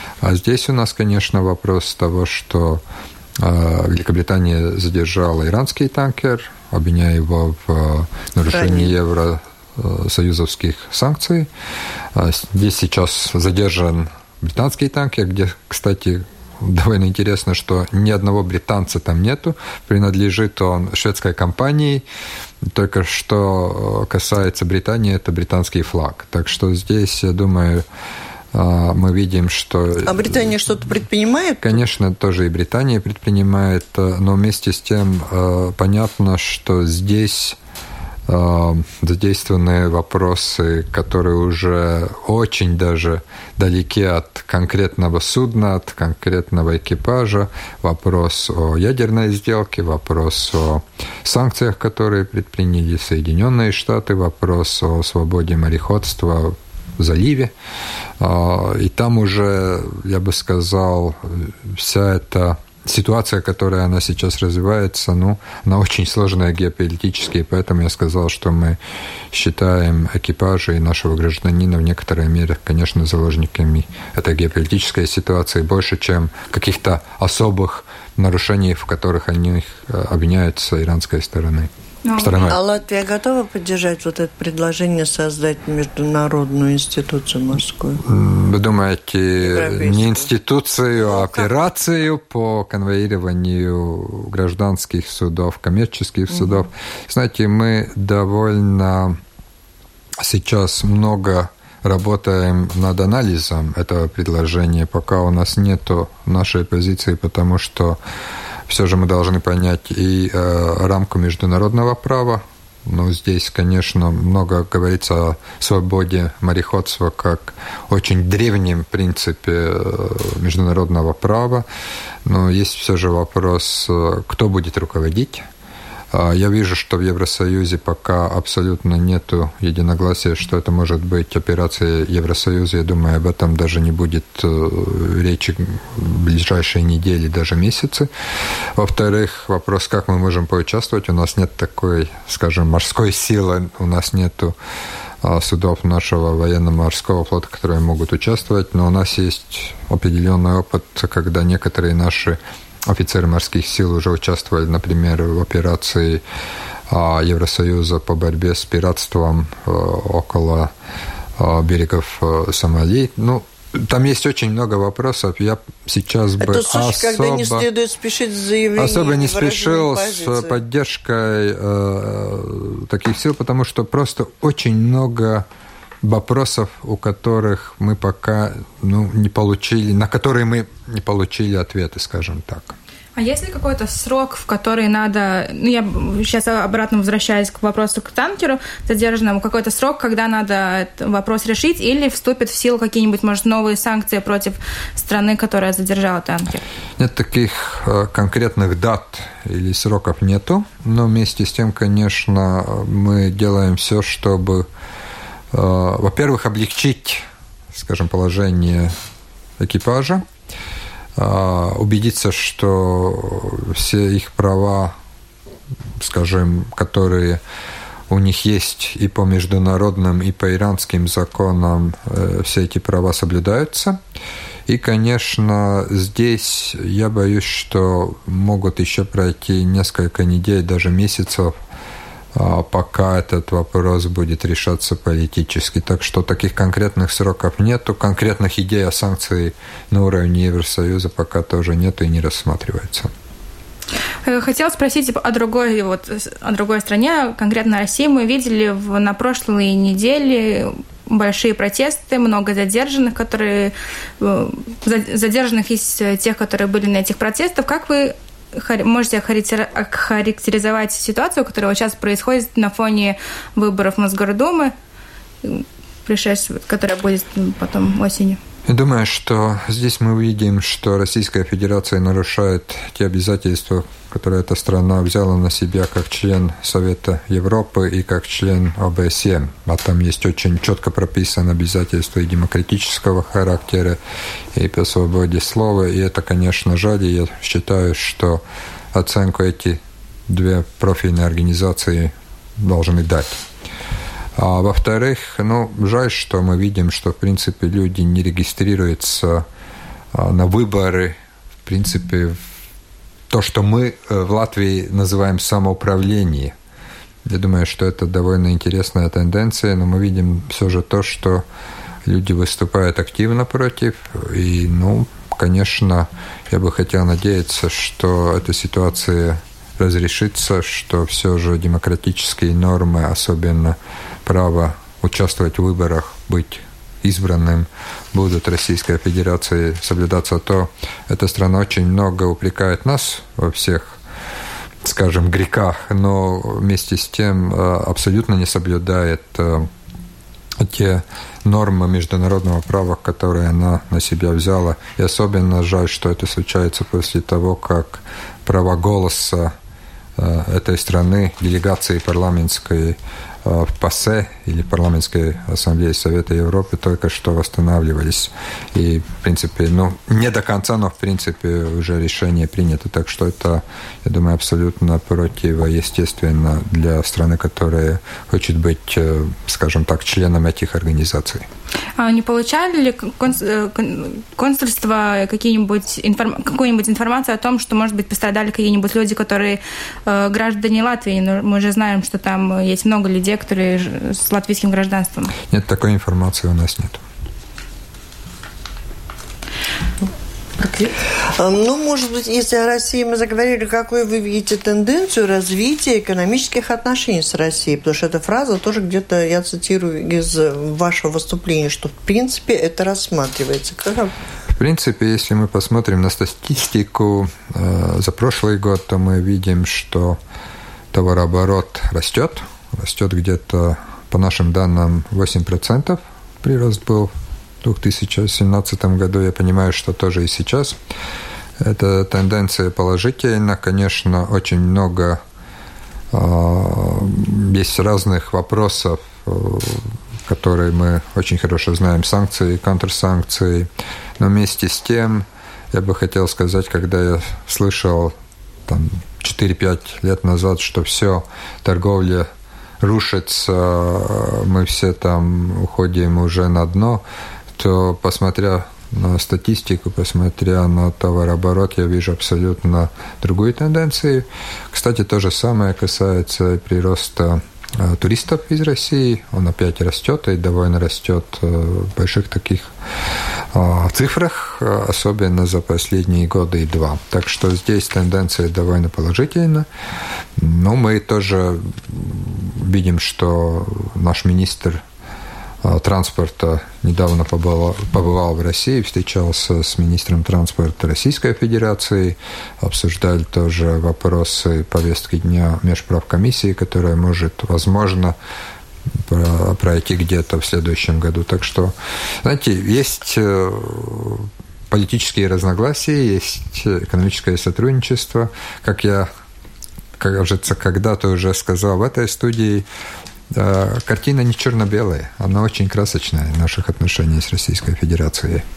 А здесь у нас, конечно, вопрос того, что э, Великобритания задержала иранский танкер, обвиняя его в э, нарушении евро союзовских санкций. А здесь сейчас задержан британский танкер, где, кстати, довольно интересно, что ни одного британца там нету. Принадлежит он шведской компании. Только что э, касается Британии, это британский флаг. Так что здесь, я думаю, э, мы видим, что... А Британия что-то предпринимает? Конечно, тоже и Британия предпринимает, но вместе с тем понятно, что здесь Э, задействованы вопросы, которые уже очень даже далеки от конкретного судна, от конкретного экипажа, вопрос о ядерной сделке, вопрос о санкциях, которые предприняли Соединенные Штаты, вопрос о свободе мореходства в заливе. Э, и там уже, я бы сказал, вся эта ситуация, которая она сейчас развивается, ну, она очень сложная геополитически, и поэтому я сказал, что мы считаем экипажа и нашего гражданина в некоторой мере, конечно, заложниками этой геополитической ситуации больше, чем каких-то особых нарушений, в которых они обвиняют с иранской стороны. Ну, стороной. А Латвия готова поддержать вот это предложение создать международную институцию морскую? Вы думаете, не институцию, а операцию по конвоированию гражданских судов, коммерческих угу. судов? Знаете, мы довольно сейчас много работаем над анализом этого предложения, пока у нас нету нашей позиции, потому что все же мы должны понять и э, рамку международного права, Но здесь, конечно, много говорится о свободе мореходства как очень древнем принципе э, международного права. Но есть все же вопрос, э, кто будет руководить я вижу, что в Евросоюзе пока абсолютно нет единогласия, что это может быть операция Евросоюза. Я думаю, об этом даже не будет э, речи в ближайшие недели, даже месяцы. Во-вторых, вопрос, как мы можем поучаствовать. У нас нет такой, скажем, морской силы, у нас нет а, судов нашего военно-морского флота, которые могут участвовать, но у нас есть определенный опыт, когда некоторые наши офицеры морских сил уже участвовали, например, в операции а, Евросоюза по борьбе с пиратством э, около а, берегов э, Сомали. Ну, там есть очень много вопросов. Я сейчас бы Это случай, особо, когда не следует спешить с заявлением. Особо не спешил с поддержкой э, таких сил, потому что просто очень много вопросов, у которых мы пока ну, не получили, на которые мы не получили ответы, скажем так. А есть ли какой-то срок, в который надо... Ну, я сейчас обратно возвращаюсь к вопросу к танкеру задержанному. Какой-то срок, когда надо этот вопрос решить, или вступят в силу какие-нибудь, может, новые санкции против страны, которая задержала танкер? Нет таких э, конкретных дат или сроков нету, но вместе с тем, конечно, мы делаем все, чтобы во-первых, облегчить, скажем, положение экипажа, э, убедиться, что все их права, скажем, которые у них есть и по международным, и по иранским законам, э, все эти права соблюдаются. И, конечно, здесь я боюсь, что могут еще пройти несколько недель, даже месяцев, пока этот вопрос будет решаться политически. Так что таких конкретных сроков нету, конкретных идей о санкции на уровне Евросоюза пока тоже нету и не рассматривается. Э, хотела спросить о другой, вот, о другой стране, конкретно России. Мы видели в, на прошлой неделе большие протесты, много задержанных, которые э, задержанных из тех, которые были на этих протестах. Как вы можете охарактеризовать ситуацию, которая сейчас происходит на фоне выборов Мосгордумы, пришествия, которая будет потом осенью? Я думаю, что здесь мы увидим, что Российская Федерация нарушает те обязательства, которые эта страна взяла на себя как член Совета Европы и как член ОБСЕ. А там есть очень четко прописано обязательства и демократического характера, и по свободе слова. И это, конечно, жаль. И я считаю, что оценку эти две профильные организации должны дать. А во-вторых, ну, жаль, что мы видим, что, в принципе, люди не регистрируются а, на выборы, в принципе, то, что мы э, в Латвии называем самоуправление. Я думаю, что это довольно интересная тенденция, но мы видим все же то, что люди выступают активно против. И, ну, конечно, я бы хотел надеяться, что эта ситуация разрешится, что все же демократические нормы, особенно право участвовать в выборах, быть избранным, будут Российской Федерации соблюдаться, то эта страна очень много упрекает нас во всех скажем, греках, но вместе с тем э, абсолютно не соблюдает э, те нормы международного права, которые она на себя взяла. И особенно жаль, что это случается после того, как права голоса этой страны, делегации парламентской Э, в ПАСЕ или парламентской ассамблее Совета Европы только что восстанавливались. И, в принципе, ну, не до конца, но, в принципе, уже решение принято. Так что это, я думаю, абсолютно противоестественно для страны, которая хочет быть, э, скажем так, членом этих организаций. А не получали ли консульство какие-нибудь информ... какую-нибудь информацию о том, что, может быть, пострадали какие-нибудь люди, которые э, граждане Латвии? Но мы же знаем, что там есть много людей, которые латвийским гражданством. Нет, такой информации у нас нет. Ну, может быть, если о России мы заговорили, какую вы видите тенденцию развития экономических отношений с Россией? Потому что эта фраза тоже где-то, я цитирую из вашего выступления, что в принципе это рассматривается. Как... В принципе, если мы посмотрим на статистику э, за прошлый год, то мы видим, что товарооборот растет, растет где-то, по нашим данным, 8% прирост был в 2017 году. Я понимаю, что тоже и сейчас. Эта тенденция положительна. Конечно, очень много есть разных вопросов, которые мы очень хорошо знаем, санкции, контрсанкции. Но вместе с тем, я бы хотел сказать, когда я слышал там 4-5 лет назад, что все, торговля рушится, мы все там уходим уже на дно, то, посмотря на статистику, посмотря на товарооборот, я вижу абсолютно другую тенденцию. Кстати, то же самое касается прироста туристов из России. Он опять растет и довольно растет э, в больших таких э, цифрах, особенно за последние годы и два. Так что здесь тенденция довольно положительна. Но мы тоже видим, что наш министр транспорта недавно побывал, побывал в России, встречался с министром транспорта Российской Федерации, обсуждали тоже вопросы повестки дня межправкомиссии, которая может, возможно, пройти где-то в следующем году. Так что, знаете, есть э, политические разногласия, есть экономическое сотрудничество. Как я, кажется, когда-то уже сказал в этой студии, картина не черно-белая, она очень красочная наших отношениях с Российской Федерацией.